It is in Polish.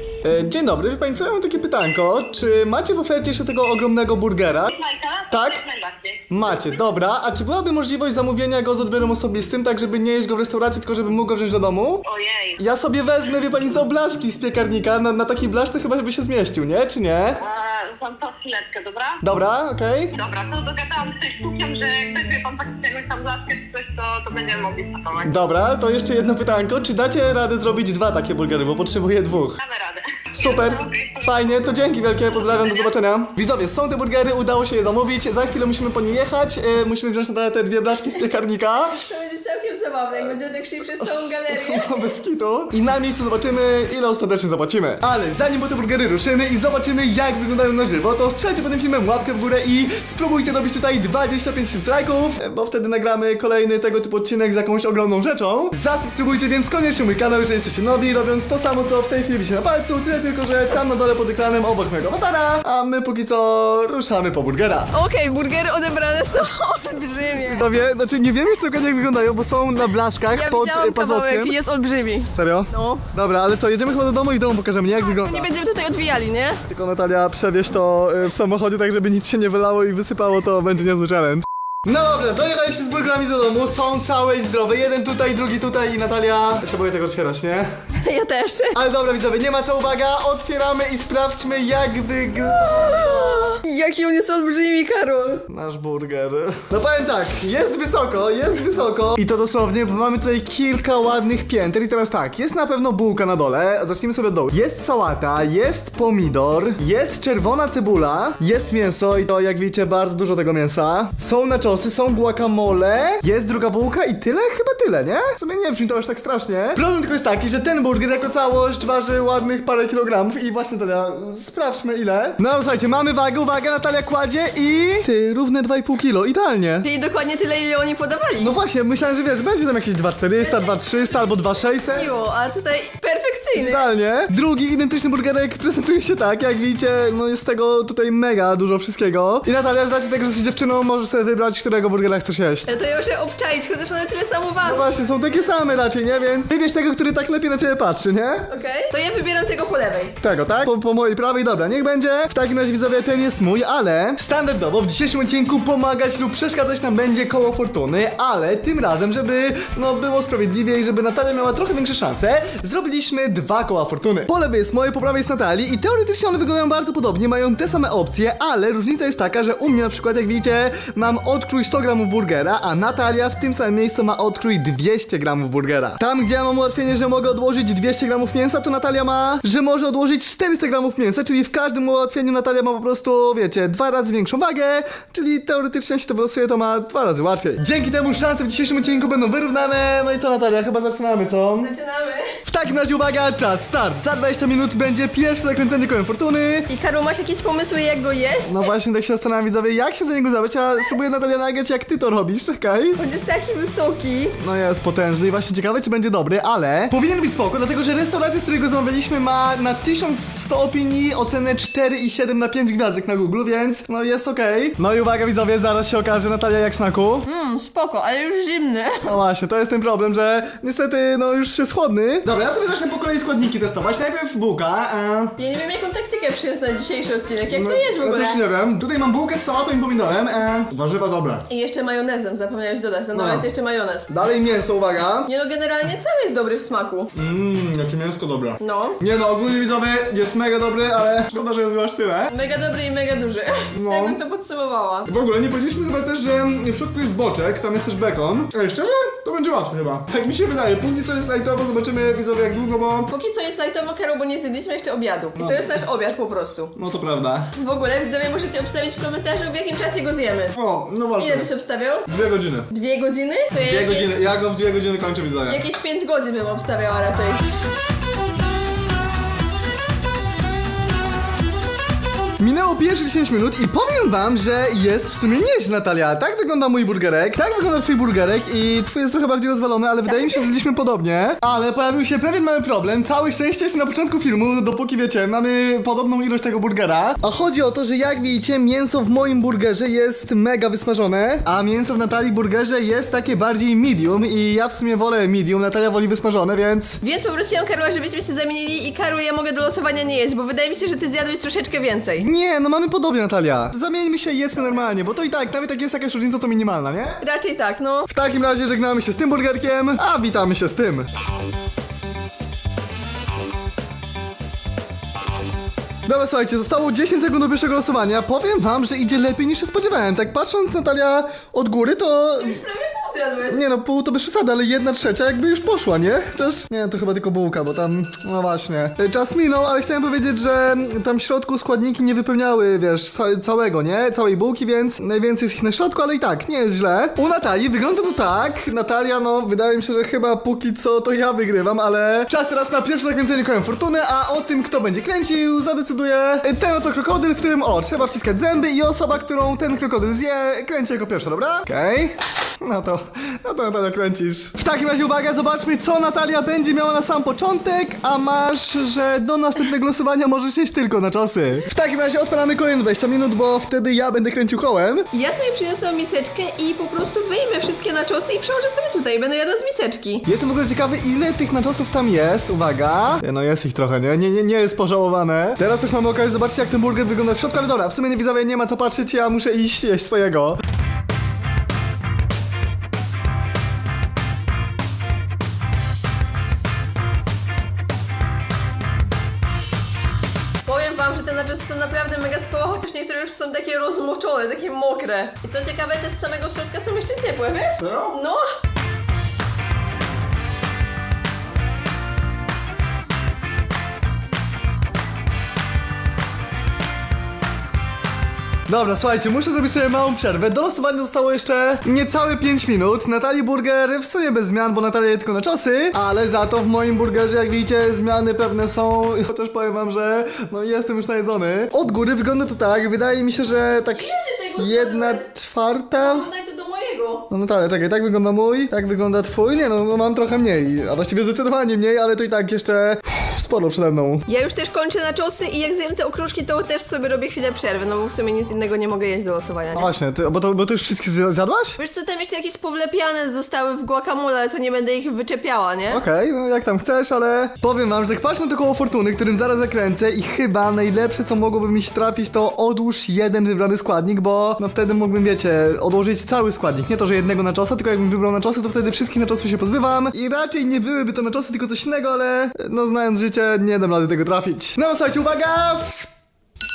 E, Dzień dobry, wie pani co, ja mam takie pytanko. Czy macie w ofercie jeszcze tego ogromnego burgera? Majka? Tak? Jak najbardziej. Macie, dobra. A czy byłaby możliwość zamówienia go z odbiorem osobistym, tak żeby nie jeść go w restauracji, tylko żeby mógł go wziąć do domu? Ojej. Ja sobie wezmę, wie pani co, blaszki z piekarnika. Na, na takiej blaszce chyba by się zmieścił, nie? Czy nie? Eee, pan to chwileczkę, dobra? Dobra, okej. Dobra, to dogadałam się z kupią, że jak weźmie pan faktycznie jakąś tam blaszkę czy coś, to, to będziemy mogli spakować. Dobra, to jeszcze jedno pytanko. Czy dacie radę zrobić dwa takie burgery, bo potrzebuję dwóch? Damy radę. Super, fajnie, to dzięki wielkie, pozdrawiam, do zobaczenia. Widzowie, są te burgery, udało się je zamówić, za chwilę musimy po nie jechać, e, musimy wziąć na te dwie blaszki z piekarnika. To będzie całkiem zabawne, jak będziemy tak szli przez całą galerię. Bez kitu. I na miejscu zobaczymy, ile ostatecznie zapłacimy. Ale zanim po te burgery ruszymy i zobaczymy, jak wyglądają na żywo, to strzelcie pod tym filmem łapkę w górę i spróbujcie dobić tutaj 25 tysięcy lajków, e, bo wtedy nagramy kolejny tego typu odcinek z jakąś ogromną rzeczą. Zasubskrybujcie więc koniecznie mój kanał, jeżeli jesteście nowi, robiąc to samo, co w tej chwili widzicie na palcu, tyle tylko, że tam na dole pod ekranem obok mojego awatara, a my póki co ruszamy po burgera. Okej, burgery odebrane są olbrzymie. Widzowie, znaczy nie wiem jeszcze dokładnie jak wyglądają, bo są na blaszkach Ja pod widziałam e, pazotkiem. kawałek, jest olbrzymi. Serio? No. Dobra, ale co, jedziemy chyba do domu i w domu pokażemy, nie? jak wygląda. Nie będziemy tutaj odwijali, nie? Tylko Natalia przewieź to y, w samochodzie tak, żeby nic się nie wylało i wysypało, to będzie niezły challenge. No dobra, dojechaliśmy z burgerami do domu, są całe i zdrowe, jeden tutaj, drugi tutaj i Natalia... Ja się boję tego otwierać, nie? Ja też. Ale dobra widzowie, nie ma co uwaga, otwieramy i sprawdźmy jak wygląda Jaki on jest olbrzymi, Karol. nasz burger. No powiem tak, jest wysoko, jest wysoko i to dosłownie, bo mamy tutaj kilka ładnych pięter i teraz tak, jest na pewno bułka na dole, zacznijmy sobie od dołu. Jest sałata, jest pomidor, jest czerwona cebula, jest mięso i to jak widzicie bardzo dużo tego mięsa. Są naczosy, są guacamole, jest druga bułka i tyle? Chyba tyle, nie? W sumie nie brzmi to aż tak strasznie. Problem tylko jest taki, że ten burger jako całość waży ładnych parę kilogramów i właśnie Natalia, sprawdźmy ile. No słuchajcie, mamy wagę, uwaga, Natalia kładzie i... Ty, równe 2,5 kilo, idealnie. Czyli dokładnie tyle, ile oni podawali. No właśnie, myślałem, że wiesz, będzie tam jakieś 2400, 2300 albo 2600. Miło, a tutaj perfekcyjny. Idealnie. Drugi identyczny burgerek prezentuje się tak, jak widzicie, no jest tego tutaj mega dużo wszystkiego. I Natalia, z racji tego, że jesteś dziewczyną, możesz sobie wybrać, którego burgera chcesz jeść. Ale to ja muszę obczaić, chociaż one tyle samo No ważą. właśnie, są takie same raczej, nie? Więc wybierz tego, który tak lepiej na ciebie patrzy, nie? Okej? To ja wybieram tego po lewej. Tego, tak? Po, po mojej prawej, dobra, niech będzie. W takim razie widzowie, ten jest mój, ale standardowo w dzisiejszym odcinku pomagać lub przeszkadzać nam będzie koło fortuny, ale tym razem, żeby no było sprawiedliwie i żeby Natalia miała trochę większe szanse, zrobiliśmy dwa koła fortuny. Po lewej jest moje, po prawej jest Natalii i teoretycznie one wyglądają bardzo podobnie, mają te same opcje, ale różnica jest taka, że u mnie na przykład, jak widzicie, mam odkrój 100 gramów burgera, a Natalia w tym samym miejscu ma odkrój 200 gramów burgera. Tam, gdzie ja mam ułatwienie, że mogę odłożyć 200 gramów mięsa, to Natalia ma, że może odłożyć 400 gramów mięsa, czyli w każdym ułatwieniu Natalia ma po prostu, wiecie, dwa razy większą wagę, czyli teoretycznie się to wylosuje, to ma dwa razy łatwiej. Dzięki temu szanse w dzisiejszym odcinku będą wyrównane. No i co Natalia, chyba zaczynamy, co? Zaczynamy. W takim razie uwaga, czas start. Za 20 minut będzie pierwsze zakręcenie kołem fortuny. I Karol, masz jakieś pomysły, jak go jest? No właśnie, tak się zastanawiam, widzowie, jak się za niego zabrać, a spróbuję Natalia nagrać, jak ty to robisz, czekaj. On jest taki wysoki. No jest potężny i właśnie ciekawe, czy będzie dobry, ale powinien być spoko, dlatego że restauracja, z którego zamawialiśmy ma na 1100 opinii ocenę 4,7 na 5 gwiazdek na Google, więc no jest okej. No i uwaga widzowie, zaraz się okaże Natalia jak smaku. Mmm, spoko, ale już zimny. No właśnie, to jest ten problem, że niestety no już jest chłodny. Dobra, ja sobie zacznę po kolei składniki testować. Najpierw bułka. E, Ja nie wiem, jaką taktykę przyjąć na dzisiejszy odcinek. Jak no, to jest w Ja ogóle? też nie wiem. Tutaj mam bułkę z sałatą i pomidorem. E, warzywa dobre. I jeszcze majonezem, zapomniałeś dodać. No, No. no. jest jeszcze majonez. Dalej mięso, uwaga. Nie no, generalnie cały jest dobry w smaku. Mmm, jakie mięsko dobre. No. Nie no, ogólnie widzowie jest mega dobry, ale szkoda, że jest aż tyle. Mega dobry i mega duży. No. Tak bym to podsumowała. W ogóle nie powiedzieliśmy chyba też, że w środku jest boczek, tam jest też bekon. Ej, szczerze? To będzie łatwe chyba. Tak mi się wydaje. Później co jest lightowo, zobaczymy widzowie jak długo, bo... Póki co jest lightowo, Karol, bo nie zjedliśmy jeszcze obiadu. I No. to jest nasz obiad po prostu. No to prawda. W ogóle widzowie możecie obstawić w komentarzu, w jakim czasie go zjemy. O, no właśnie. Ile byś obstawiał? Dwie godziny. Dwie godziny? To ja Dwie jakieś, godziny, ja go w dwie godziny kończę widzowie. Jakieś pięć godzin bym obstawiała raczej. Minęło pierwsze 10 minut i powiem wam, że jest w sumie nieźle, Natalia. Tak wygląda mój burgerek, tak wygląda twój burgerek i twój jest trochę bardziej rozwalony, ale wydaje mi się, że zjedliśmy podobnie. Ale pojawił się pewien mały problem. Całe szczęście jest na początku filmu, dopóki wiecie, mamy podobną ilość tego burgera. A chodzi o to, że jak widzicie, mięso w moim burgerze jest mega wysmażone, a mięso w Natalii burgerze jest takie bardziej medium i ja w sumie wolę medium, Natalia woli wysmażone, więc... Więc poprosiłam Karła, żebyśmy się zamienili i Karol, ja mogę do losowania nie jeść, bo wydaje mi się, że ty zjadłeś troszeczkę więcej. Nie, no mamy podobnie, Natalia. Zamieńmy się i jedzmy normalnie, bo to i tak, nawet jak jest jakaś różnica, to minimalna, nie? Raczej tak, no. W takim razie żegnamy się z tym burgerkiem, a witamy się z tym. Dobra, słuchajcie, zostało 10 sekund do pierwszego losowania. Powiem wam, że idzie lepiej niż się spodziewałem. Tak patrząc, Natalia, od góry, to... Już prawie Nie no, pół to bez przesady, ale jedna trzecia jakby już poszła, nie? Chociaż, nie, to chyba tylko bułka, bo tam, no właśnie. Czas minął, ale chciałem powiedzieć, że tam w środku składniki nie wypełniały, wiesz, ca- całego, nie? Całej bułki, więc najwięcej jest ich na środku, ale i tak, nie jest źle. U Natalii wygląda to tak. Natalia, no, wydaje mi się, że chyba póki co to ja wygrywam, ale czas teraz na pierwsze zakręcenie kołem fortuny, a o tym, kto będzie kręcił, zadecyduje ten oto krokodyl, w którym, o, trzeba wciskać zęby i osoba, którą ten krokodyl zje, kręci jako pierwsza, dobra? Okej. No to, no to Natalia kręcisz. W takim razie uwaga, zobaczmy co Natalia będzie miała na sam początek, a masz, że do następnego losowania możesz jeść tylko na czasy. W takim razie odpalamy kolejne 20 minut, bo wtedy ja będę kręcił kołem. Ja sobie przyniosłam miseczkę i po prostu wyjmę wszystkie naczosy i przełożę sobie tutaj. Będę jadła z miseczki. Jestem w ogóle ciekawy, ile tych naczosów tam jest. Uwaga. No jest ich trochę, nie? Nie, nie, nie jest pożałowane. Teraz też mamy okazję zobaczyć, jak ten burger wygląda w środku, ale dobra, w sumie nie widzowie, nie ma co patrzeć, ja muszę iść jeść swojego. Takie mokre. I to ciekawe, te z samego środka są jeszcze ciepłe, wiesz? Serio? No. Dobra, słuchajcie, muszę zrobić sobie małą przerwę. Do losowania zostało jeszcze niecałe 5 minut. Natalii burger w sumie bez zmian, bo Natalia je tylko na czosy, ale za to w moim burgerze, jak widzicie, zmiany pewne są. Chociaż powiem wam, że no jestem już najedzony. Od góry wygląda to tak, wydaje mi się, że tak jedna czwarta. Daj to do mojego. No Natalia, czekaj, tak wygląda mój, tak wygląda twój. Nie no, no mam trochę mniej, a właściwie zdecydowanie mniej, ale to i tak jeszcze sporo przede mną. Ja już też kończę naczosy i jak zjem te okruszki, to też sobie robię chwilę przerwy, no bo w sumie nic innego nie mogę jeść do losowania. No Nie? właśnie, ty, bo, to, bo to już wszystkie zja- zjadłaś? Wiesz co, tam jeszcze jakieś powlepiane zostały w guacamole, ale to nie będę ich wyczepiała, nie? Okej, no jak tam chcesz, ale powiem wam, że tak patrzę na to koło fortuny, którym zaraz zakręcę i chyba najlepsze, co mogłoby mi się trafić, to odłóż jeden wybrany składnik, bo no wtedy mógłbym, wiecie, odłożyć cały składnik. Nie to, że jednego na czosa, tylko jakbym wybrał na czosy, to wtedy wszystkich na czosów się pozbywam i raczej nie byłyby to na czosy, tylko coś innego, ale no znając życie, nie dam rady tego trafić. No słuchajcie, uwaga!